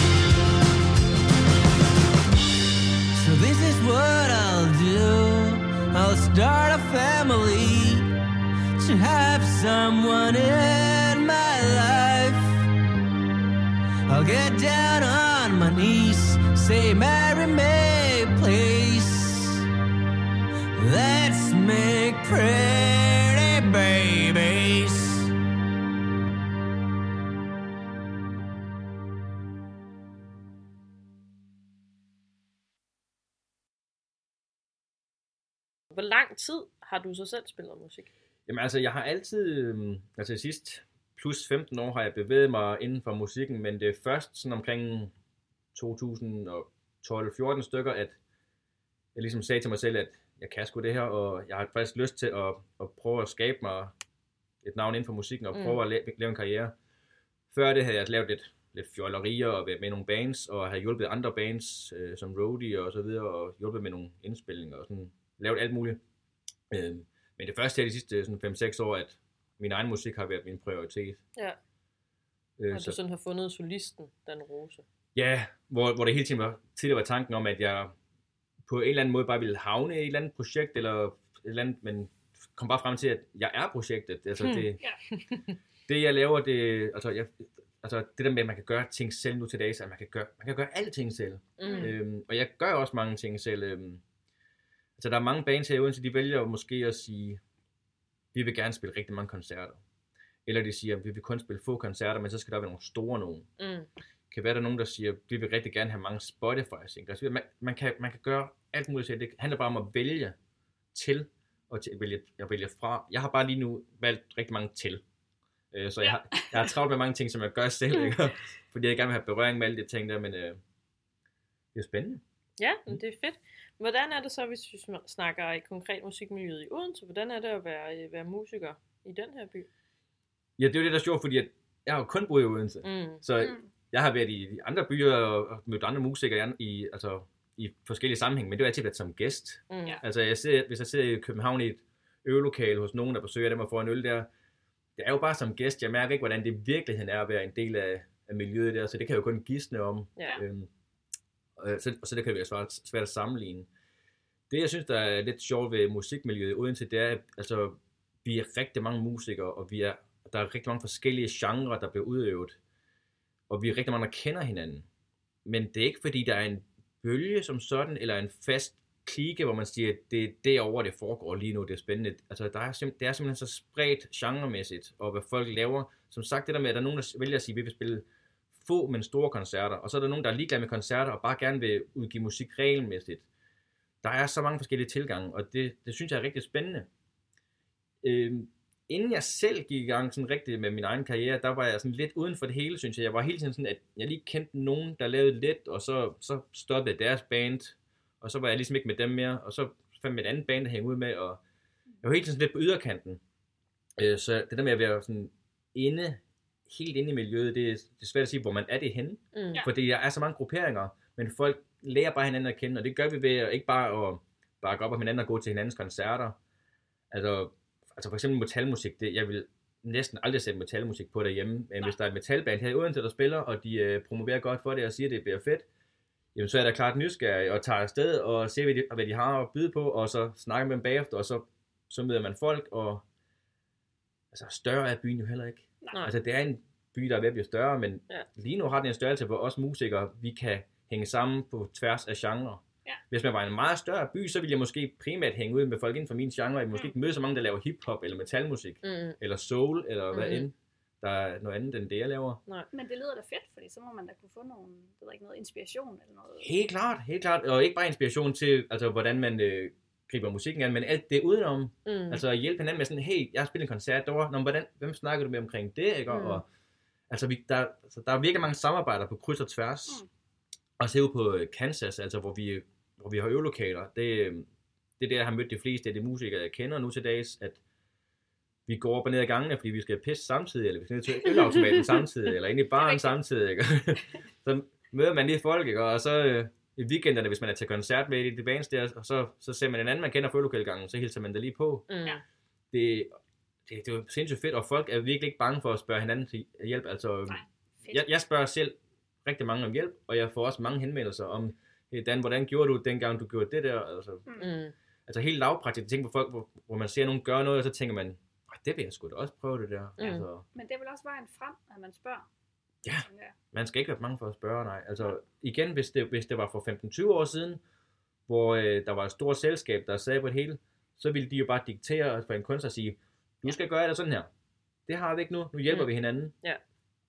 So this is what I'll do. I'll start a family to have someone in my life. I'll get down on my knees, say, Marry me, please. Let's make pretty babies. Hvor lang tid har du så selv spillet musik? Jamen altså, jeg har altid, øhm, altså sidst plus 15 år har jeg bevæget mig inden for musikken, men det er først sådan omkring 2012-14 stykker, at jeg ligesom sagde til mig selv, at jeg kan sgu det her, og jeg har faktisk lyst til at, at prøve at skabe mig et navn inden for musikken, og Mm. prøve at la- lave en karriere. Før det havde jeg lavet lidt, lidt fjollerier og været med i nogle bands, og havde hjulpet andre bands, øh, som Roadie og så videre, og hjulpet med nogle indspilninger og sådan, lavet alt muligt. Øh, men det første her de sidste sådan 5-6 år, at min egen musik har været min prioritet. Ja. Øh, At du så, sådan har fundet solisten, Dan Rose. ja, hvor, hvor det hele tiden var, tidligere var tanken om, at jeg på en eller anden måde bare ville havne i et eller andet projekt, eller et eller andet, men kom bare frem til, at jeg er projektet. Altså Hmm. det, det jeg laver, det, altså, jeg, altså det der med, at man kan gøre ting selv nu til dags, at man kan gøre, man kan gøre alting selv. Mm. Øhm, og jeg gør også mange ting selv. Øhm, altså, der er mange bands her i Odense, de vælger jo måske at sige, vi vil gerne spille rigtig mange koncerter. Eller de siger, vi vil kun spille få koncerter, men så skal der være nogle store nogen. Mm. Kan være, der er nogen, der siger, vi vil rigtig gerne have mange Spotify-singler. Man, man, kan, man kan gøre alt muligt selv. Det handler bare om at vælge til og til, at vælge, at vælge fra. Jeg har bare lige nu valgt rigtig mange til. Øh, så jeg har, jeg har travlt med mange ting, som jeg gør selv. Ikke? Fordi jeg gerne vil have berøring med alle de ting der, men øh, det er jo spændende. Ja, men det er fedt. Hvordan er det så, hvis vi sm- snakker i konkret musikmiljøet i Odense? Hvordan er det at være, være musiker i den her by? Ja, det er jo det, der er sjovt, fordi at jeg har jo kun boet i Odense. Mm. Mm. Så Mm. Jeg har været i andre byer og og mødt andre musikere i an- i, altså, i forskellige sammenhænge, men det har altid været som gæst. Mm. Ja. Altså, jeg sidder, hvis jeg sidder i København i et øvelokale hos nogen, der besøger dem og får en øl der, det er jo bare som gæst. Jeg mærker ikke, hvordan det i virkeligheden er at være en del af, af miljøet der, så det kan jeg jo kun gisne om. Ja. Øhm, og, så, og så det kan være svært, svært at sammenligne. Det, jeg synes, der er lidt sjovt ved musikmiljøet i Odense, det er, at altså, vi er rigtig mange musikere, og vi er, der er rigtig mange forskellige genrer, der bliver udøvet. Og vi er rigtig mange, der kender hinanden. Men det er ikke, fordi der er en bølge som sådan, eller en fast klike, hvor man siger, at det er derovre, det foregår lige nu, det er spændende. Altså, der er simp- det er simpelthen så spredt genremæssigt, og hvad folk laver. Som sagt, det der med, at der er nogen, der vælger at sige, at vi vil spille få, men store koncerter, og så er der nogen, der er ligeglade med koncerter, og bare gerne vil udgive musik regelmæssigt. Der er så mange forskellige tilgange, og det, det synes jeg er rigtig spændende. Øhm, inden jeg selv gik i gang sådan rigtigt med min egen karriere, der var jeg sådan lidt uden for det hele, synes jeg. Jeg var hele tiden sådan, at jeg lige kendte nogen, der lavede lidt, og så, så stoppede deres band, og så var jeg ligesom ikke med dem mere, og så fandt jeg et andet band, der hænge ud med, og jeg var hele tiden sådan lidt på yderkanten. Øh, så det der med at være sådan inde, helt inde i miljøet, det er, det er svært at sige, hvor man er det henne. Mm. Ja. Fordi der er så mange grupperinger, men folk lærer bare hinanden at kende, og det gør vi ved at ikke bare at bakke op om hinanden og gå til hinandens koncerter. Altså, altså for eksempel metalmusik, det, jeg vil næsten aldrig sætte metalmusik på derhjemme, men Nej. hvis der er et metalband her i Odense, der spiller, og de øh, promoverer godt for det og siger, at det bliver fedt, jamen så er der klart nysgerrig og tager afsted og ser, hvad de, hvad de har at byde på, og så snakker med dem bagefter, og så, så møder man folk, og altså større er byen jo heller ikke. Nej. Altså det er en by, der er ved at blive større, men Ja. ja. lige nu har den en størrelse, hvor os musikere, vi kan hænge sammen på tværs af genrer. Ja. Hvis man var en meget større by, så ville jeg måske primært hænge ud med folk inden for min genre. Jeg ville måske Mm. ikke møde så mange, der laver hiphop eller metalmusik, mm. Mm. eller soul, eller mm. hvad Mhm. end der er noget andet end det, jeg laver. Men det lyder da fedt, fordi så må man da kunne få nogle, det ved ikke, noget inspiration eller noget. Helt klart, helt klart. Og ikke bare inspiration til, altså, hvordan man øh, griber musikken an, men alt det udenom. Mm. Mm. Altså hjælpe hinanden med sådan, hey, jeg har spillet en koncert derovre, Nå, men hvordan, hvem snakker du med omkring det, ikke? Mm. Mm. Og, altså, vi, der, så der er virkelig mange samarbejder på kryds og tværs. Mm. Mm. Og se ud på øh, Kansas, altså hvor vi, hvor vi har øvelokaler, det, øh, det er der, jeg har mødt de fleste af de musikere, jeg kender nu til dags, at vi går op og ned ad gangene, fordi vi skal pisse samtidig, eller vi skal ned til ølautomaten samtidig, eller ind i baren samtidig, ikke? så møder man lige folk, ikke? Og så øh, i weekenderne, hvis man er til koncert med i de bands der, og så, så ser man en anden, man kender på øvelokalgangen, så hilser man der lige på Mm. Ja. det, det, det er jo sindssygt fedt, og folk er virkelig ikke bange for at spørge hinanden til hjælp. Altså, Nej, fedt. jeg, jeg spørger selv rigtig mange om hjælp, og jeg får også mange henvendelser om, hey Dan, hvordan gjorde du dengang, du gjorde det der? Altså, Mm. altså helt lavpraktisk ting på folk, hvor, hvor man ser nogen gøre noget, og så tænker man, "Ej, det vil jeg sgu da også prøve det der. Mm. Mm. Altså, Men det er vel også vejen frem, at man spørger. Ja. Tænker jeg. man skal ikke være bange for at spørge, nej. Altså igen, hvis det, hvis det var for 15-20 år siden, hvor øh, der var et stort selskab, der sad på det hele, så ville de jo bare diktere os for en kunst og sige, du skal gøre det sådan her. Det har vi ikke nu, nu hjælper Mm. mm. vi hinanden.